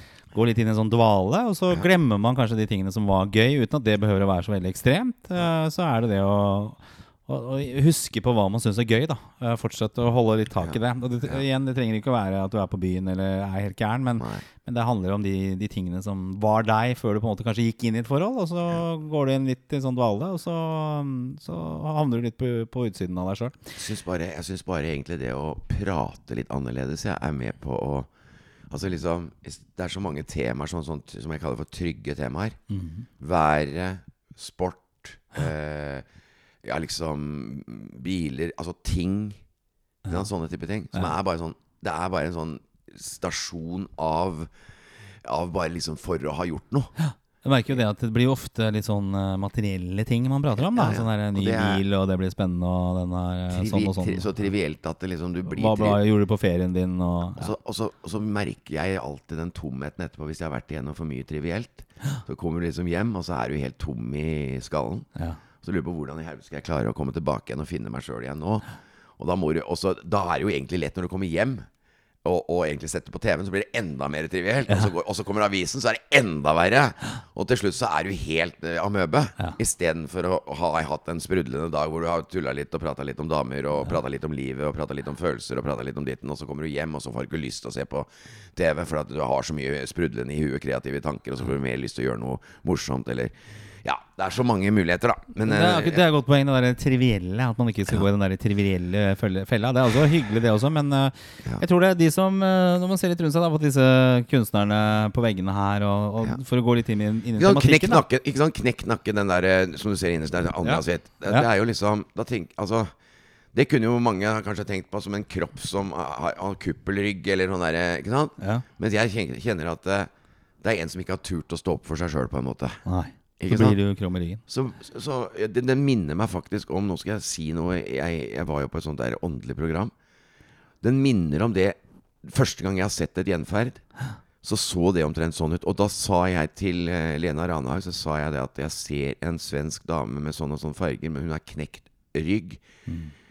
Går litt inn i en sånn dvale, og så glemmer man kanskje de tingene som var gøy, uten at det behøver å være så veldig ekstremt. Eh, Så er det det å, å huske på hva man syns er gøy, da. Eh, Fortsette å holde litt tak i det. Og det, igjen, det trenger ikke å være at du er på byen eller er helt gæren, men, men det handler om de, de tingene som var deg før du på en måte kanskje gikk inn i et forhold, og så går du inn litt i sånn dvale, og så, så havner du litt på, på utsiden av deg sjøl. Jeg syns bare, egentlig det å prate litt annerledes Jeg er med på å Altså liksom Det er så mange temaer sånn, sånt, som jeg kaller for trygge temaer. Være, sport, eh, ja liksom biler Altså ting. Ja. Sånne type ting. Som er bare sånn Det er bare en sånn stasjon av Av bare liksom for å ha gjort noe. Jeg merker jo det at det blir ofte litt sånn eh, materielle ting man prater om. da Ja, ja. Sånn der ny og er- bil, og det blir spennende, og den er eh, sånn og sånn. tri, så trivielt at det liksom du blir Hva bra gjorde du på ferien din, og Og så, og, så, og så merker jeg alltid den tomheten etterpå hvis jeg har vært igjennom for mye trivielt. Så kommer du liksom hjem, og så er du helt tom i skallen. Ja. Så lurer jeg på hvordan i helvete skal jeg klare å komme tilbake igjen og finne meg sjøl igjen nå. Og da, du, også, da er det jo egentlig lett når du kommer hjem. Og, og egentlig setter på TV-en, så blir det enda mer trivielt. Og, så går, og så kommer avisen, så er det enda verre. Og til slutt så er du helt uh, amøbe. Ja. Istedenfor å ha hatt en sprudlende dag hvor du har tulla litt og prata litt om damer, og prata litt om livet, og prata litt om følelser, og prata litt om ditten, og så kommer du hjem, og så får du ikke lyst til å se på TV for at du har så mye sprudlende i huet, kreative tanker, og så får du mer lyst til å gjøre noe morsomt, eller Ja, det er så mange muligheter, da. Men Det er, eh, det er et godt poeng, det der trivielle. At man ikke skal gå i den der trivielle fella. Det er også hyggelig, det også, men eh, Ja. jeg tror det er de som eh, Når man ser litt rundt seg da, på disse kunstnerne på veggene her, og, og Ja. for å gå litt inn i, inn i Ikke knekk tematikken da. ikke sant? Knekk nakken, den der som du ser innerst der, andre Ja. Det, det er jo liksom da tenk, altså, Det kunne jo mange kanskje tenkt på som en kropp som har, har kuppelrygg, eller noe der, ikke sant? Ja. Mens jeg kjenner at det, det er en som ikke har turt å stå opp for seg sjøl, på en måte. Nei. Ikke Så blir blir du krum i ryggen. Så, så den, det, minner meg faktisk om Nå skal jeg si noe Jeg, jeg var jo på et sånt der åndelig program. Den minner om det Første gang jeg har sett et gjenferd, så så det omtrent sånn ut. Og da sa jeg til eh, Lena Ranhaug Så sa jeg det at jeg ser en svensk dame med sånn og sånn farger, men hun har knekt rygg.